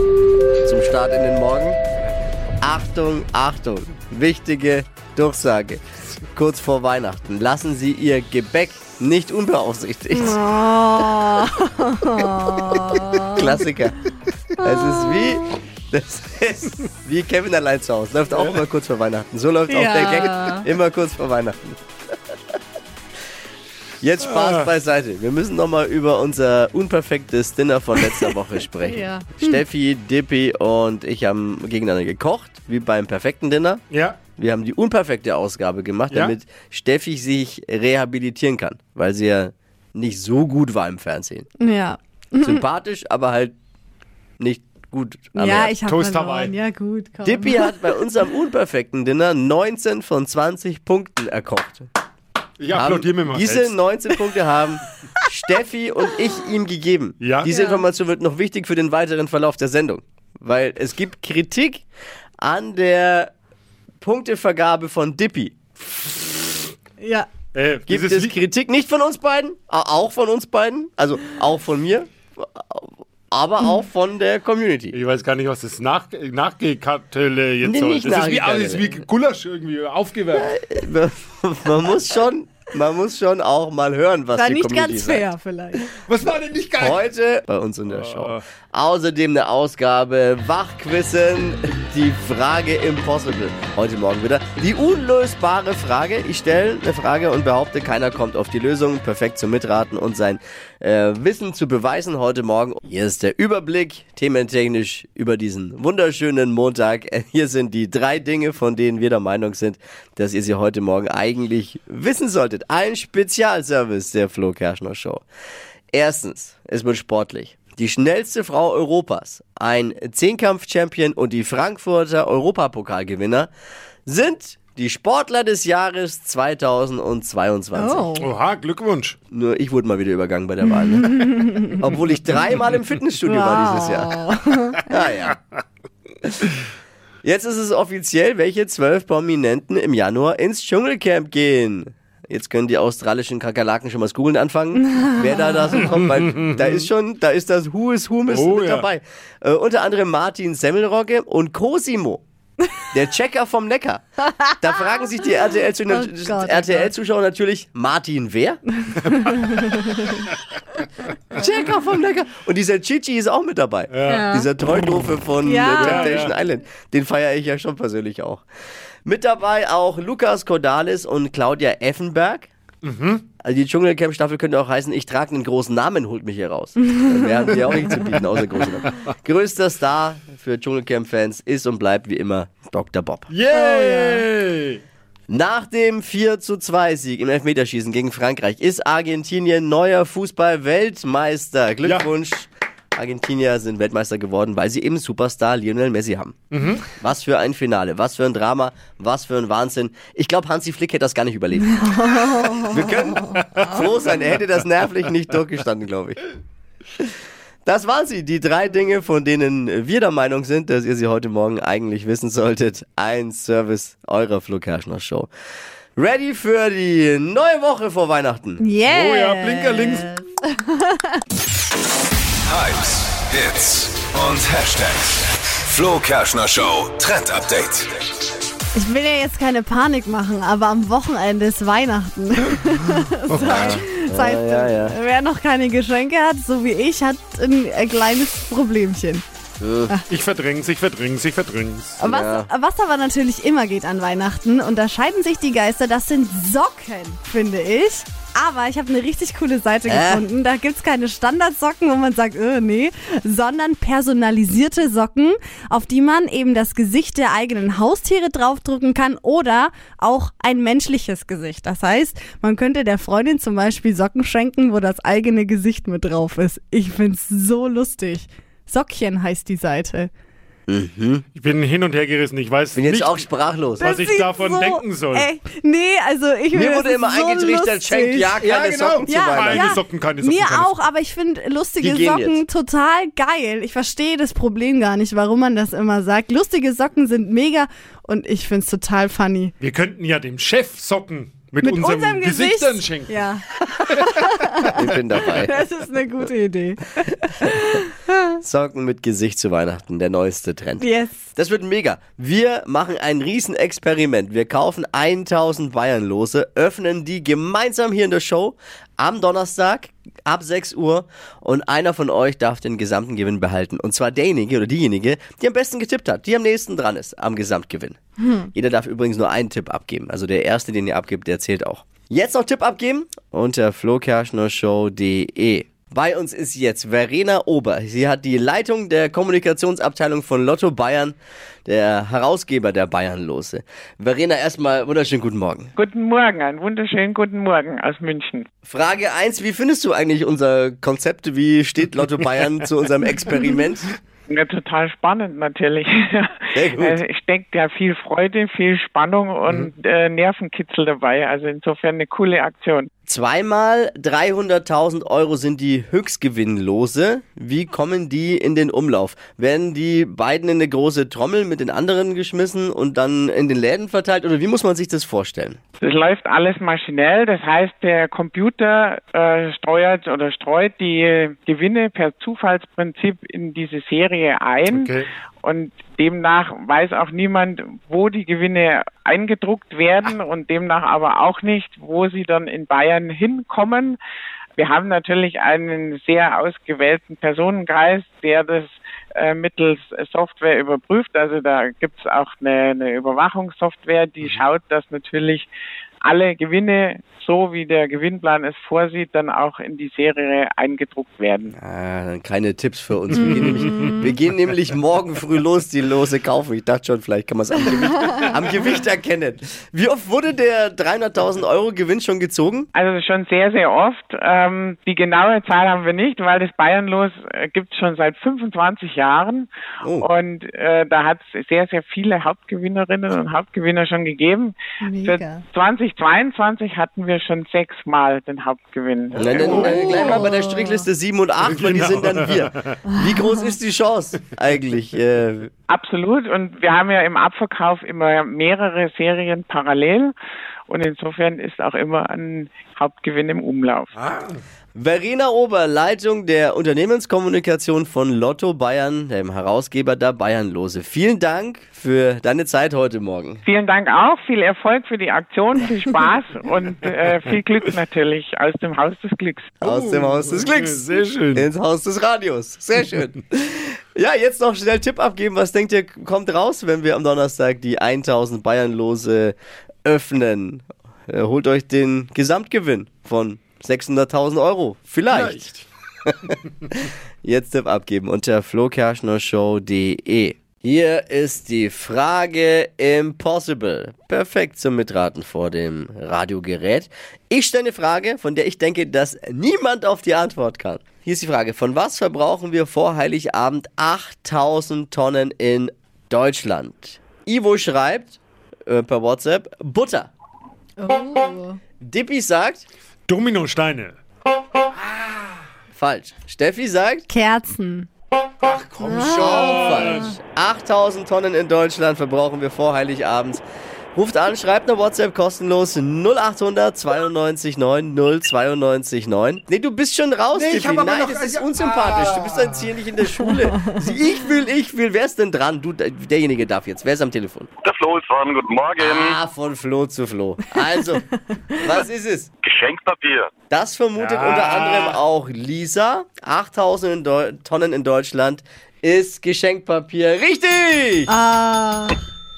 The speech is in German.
zum Start in den Morgen. Achtung, Achtung, wichtige Durchsage. Kurz vor Weihnachten. Lassen Sie Ihr Gebäck nicht unbeaufsichtigt. Klassiker. Es ist wie, das ist wie Kevin allein zu Hause. Läuft auch immer kurz vor Weihnachten. So läuft auch Ja. der Gag immer kurz vor Weihnachten. Jetzt Spaß beiseite. Wir müssen nochmal über unser unperfektes Dinner von letzter Woche sprechen. Ja. Steffi, Dippy und ich haben gegeneinander gekocht, wie beim perfekten Dinner. Ja. Wir haben die unperfekte Ausgabe gemacht, Ja. damit Steffi sich rehabilitieren kann, weil sie ja nicht so gut war im Fernsehen. Ja. Sympathisch, aber halt nicht gut am ja, ich habe Toast verloren. Ja, gut. Komm. Dippy hat bei unserem unperfekten Dinner 19 von 20 Punkten erkocht. Ich applaudiere mir mal Diese selbst. 19 Punkte haben Steffi und ich ihm gegeben. Ja. Diese Ja. Information wird noch wichtig für den weiteren Verlauf der Sendung. Weil es gibt Kritik an der Punktevergabe von Dippy. Ja. Äh, Gibt es Kritik nicht von uns beiden, auch von uns beiden, also auch von mir, aber auch von der Community. Ich weiß gar nicht, was das nach, Nachgekattele jetzt Nee, soll. nicht das ist wie, ist wie Gulasch irgendwie aufgewärmt. Man muss schon, man muss schon auch mal hören, was War die nicht Community ganz sagt. fair vielleicht. Was war denn nicht geil? Heute bei uns in der Show. Außerdem eine Ausgabe Wachquissen, die Frage Impossible. Heute Morgen wieder. Die unlösbare Frage. Ich stelle eine Frage und behaupte, keiner kommt auf die Lösung. Perfekt zum Mitraten und sein äh, Wissen zu beweisen heute Morgen. Hier ist der Überblick, thementechnisch über diesen wunderschönen Montag. Hier sind die drei Dinge, von denen wir der Meinung sind, dass ihr sie heute Morgen eigentlich wissen solltet. Ein Spezialservice der Flo Kerschner Show. Erstens, es wird sportlich. Die schnellste Frau Europas, ein Zehnkampf-Champion und die Frankfurter Europapokalgewinner sind die Sportler des Jahres 2022. Oh. Oha, Glückwunsch. Nur ich wurde mal wieder übergangen bei der Wahl. Ne? Obwohl ich dreimal im Fitnessstudio war dieses Jahr. Ah, ja. Jetzt ist es offiziell, welche zwölf Prominenten im Januar ins Dschungelcamp gehen. Jetzt können die australischen Kakerlaken schon mal das Googeln anfangen, wer da, da so kommt, weil da ist schon, da ist das Who is Who mit Oh, mit ja. dabei. Äh, unter anderem Martin Semmelrogge und Cosimo. Der Checker vom Neckar. Da fragen sich die Oh Gott, oh RTL-Zuschauer natürlich, Martin wer? Checker vom Neckar. Und dieser Chichi ist auch mit dabei. Ja. Dieser Treudofe von Ja. Temptation Ja, ja. Island. Den feiere ich ja schon persönlich auch. Mit dabei auch Lukas Cordalis und Claudia Effenberg. Also die Dschungelcamp-Staffel könnte auch heißen, ich trage einen großen Namen, holt mich hier raus. Wir haben hier auch nichts zu bieten, außer großen Namen. Größter Star für Dschungelcamp-Fans ist und bleibt wie immer Dr. Bob. Yay! Nach dem 4 zu 2 Sieg im Elfmeterschießen gegen Frankreich ist Argentinien neuer Fußball-Weltmeister. Glückwunsch. Argentinier sind Weltmeister geworden, weil sie eben Superstar Lionel Messi haben. Was für ein Finale, was für ein Drama, was für ein Wahnsinn. Ich glaube, Hansi Flick hätte das gar nicht überlebt. Wir können froh sein, er hätte das nervlich nicht durchgestanden, glaube ich. Das waren sie, die drei Dinge, von denen wir der Meinung sind, dass ihr sie heute Morgen eigentlich wissen solltet. Ein Service eurer Flo Kerschner Show. Ready für die neue Woche vor Weihnachten. Yeah. Oh ja, Blinker links. Hypes, Hits und Hashtags. Flo Kerschner Show Trend Update. Ich will ja jetzt keine Panik machen, aber am Wochenende ist Weihnachten. das heißt, das heißt Ja, ja, ja. wer noch keine Geschenke hat, so wie ich, hat ein, ein kleines Problemchen. Ich verdräng's, ich verdräng's, ich verdräng's. Was, Ja. was aber natürlich immer geht an Weihnachten, unterscheiden sich die Geister, das sind Socken, finde ich. Aber ich habe eine richtig coole Seite Äh? gefunden. Da gibt's keine Standardsocken, wo man sagt, äh, nee, sondern personalisierte Socken, auf die man eben das Gesicht der eigenen Haustiere draufdrucken kann oder auch ein menschliches Gesicht. Das heißt, man könnte der Freundin zum Beispiel Socken schenken, wo das eigene Gesicht mit drauf ist. Ich find's so lustig. Sockchen heißt die Seite. Ich bin hin und her gerissen. Ich weiß Bin jetzt nicht, auch sprachlos. was ich davon denken soll. Ey, nee, also ich Mir wurde immer so eingetrichtert, schenkt ja keine Ja, genau. Socken zu Ja, Weihnachten. Keine ja. Socken, keine Socken. Mir keine auch, aber ich finde lustige Socken jetzt. total geil. Ich verstehe das Problem gar nicht, warum man das immer sagt. Lustige Socken sind mega und ich finde es total funny. Wir könnten ja dem Chef Socken mit, Mit unserem, unserem Gesicht schenken. Ja, Ich bin dabei. das ist eine gute Idee. Socken mit Gesicht zu Weihnachten, der neueste Trend. Yes. Das wird mega. Wir machen ein Riesenexperiment. Wir kaufen 1000 Bayern-Lose, öffnen die gemeinsam hier in der Show am Donnerstag ab 6 Uhr und einer von euch darf den gesamten Gewinn behalten. Und zwar derjenige oder diejenige, die am besten getippt hat, die am nächsten dran ist am Gesamtgewinn. Jeder darf übrigens nur einen Tipp abgeben. Also der erste, den ihr abgibt, der zählt auch. Jetzt noch Tipp abgeben unter flokerschnershow.de. Bei uns ist jetzt Verena Ober. Sie hat die Leitung der Kommunikationsabteilung von Lotto Bayern, der Herausgeber der Bayernlose. Verena, erstmal wunderschönen guten Morgen. Guten Morgen, einen wunderschönen guten Morgen aus München. Frage 1, wie findest du eigentlich unser Konzept? Wie steht Lotto Bayern zu unserem Experiment? Ja, total spannend natürlich. Sehr gut. Äh, steckt ja viel Freude, viel Spannung und äh, Nervenkitzel dabei. Also insofern eine coole Aktion. Zweimal 300.000 Euro sind die Höchstgewinnlose. Wie kommen die in den Umlauf? Werden die beiden in eine große Trommel mit den anderen geschmissen und dann in den Läden verteilt? Oder wie muss man sich das vorstellen? Das läuft alles maschinell. Das heißt, der Computer äh, steuert oder streut die Gewinne per Zufallsprinzip in diese Serie ein. Okay. Und demnach weiß auch niemand, wo die Gewinne eingedruckt werden und demnach aber auch nicht, wo sie dann in Bayern hinkommen. Wir haben natürlich einen sehr ausgewählten Personenkreis, der das äh, mittels Software überprüft. Also da gibt's auch eine, eine Überwachungssoftware, die schaut, dass natürlich alle Gewinne, so wie der Gewinnplan es vorsieht, dann auch in die Serie eingedruckt werden. Ah, keine Tipps für uns. Wir gehen, nämlich, wir gehen nämlich morgen früh los, die Lose kaufen. Ich dachte schon, vielleicht kann man es am Gewicht, am Gewicht erkennen. Wie oft wurde der 300.000 Euro Gewinn schon gezogen? Also schon sehr, sehr oft. Ähm, die genaue Zahl haben wir nicht, weil das Bayernlos äh, gibt es schon seit 25 Jahren. Oh. Und äh, da hat es sehr, sehr viele Hauptgewinnerinnen und Hauptgewinner schon gegeben. Mega. Für 2022 hatten wir schon sechsmal den Hauptgewinn. Nein, dann, dann gleich mal bei der Strichliste 7 und 8, weil die sind dann wir. Wie groß ist die Chance eigentlich? Äh, Absolut. Und wir haben ja im Abverkauf immer mehrere Serien parallel. Und insofern ist auch immer ein Hauptgewinn im Umlauf. Verena Ober, Leitung der Unternehmenskommunikation von Lotto Bayern, dem Herausgeber der Bayernlose. Vielen Dank für deine Zeit heute Morgen. Vielen Dank auch, viel Erfolg für die Aktion, viel Spaß und äh, viel Glück natürlich aus dem Haus des Glücks. Aus dem Haus des Glücks. Sehr schön. Ins Haus des Radios. Sehr schön. ja, jetzt noch schnell Tipp abgeben. Was denkt ihr, kommt raus, wenn wir am Donnerstag die 1000 Bayernlose öffnen? Äh, holt euch den Gesamtgewinn von 600.000 Euro. Vielleicht. Jetzt Tipp abgeben unter flokerschnershow.de. Hier ist die Frage Impossible. Perfekt zum Mitraten vor dem Radiogerät. Ich stelle eine Frage, von der ich denke, dass niemand auf die Antwort kann. Hier ist die Frage, von was verbrauchen wir vor Heiligabend 8000 Tonnen in Deutschland? Ivo schreibt äh, per WhatsApp Butter. Oh. Dippi sagt Dominosteine. falsch. Steffi sagt Kerzen. Komm schon. Falsch. 8000 Tonnen in Deutschland verbrauchen wir vor Heiligabend. Ruft an, schreibt eine WhatsApp kostenlos 0800 92 9 092 9. Nee, du bist schon raus, Nee, ich Tippi. hab aber Nein, noch- das ist ja, unsympathisch. ah. Du bist jetzt hier nicht in der Schule. Ich will, ich will. Wer ist denn dran? Du, derjenige darf jetzt. Wer ist am Telefon? Der Flo ist dran, guten Morgen. Ah, von Flo zu Flo. Also, was ist es? Geschenkpapier. Das vermutet unter anderem auch Lisa. 8000 in Tonnen in Deutschland ist Geschenkpapier. Richtig! Ah,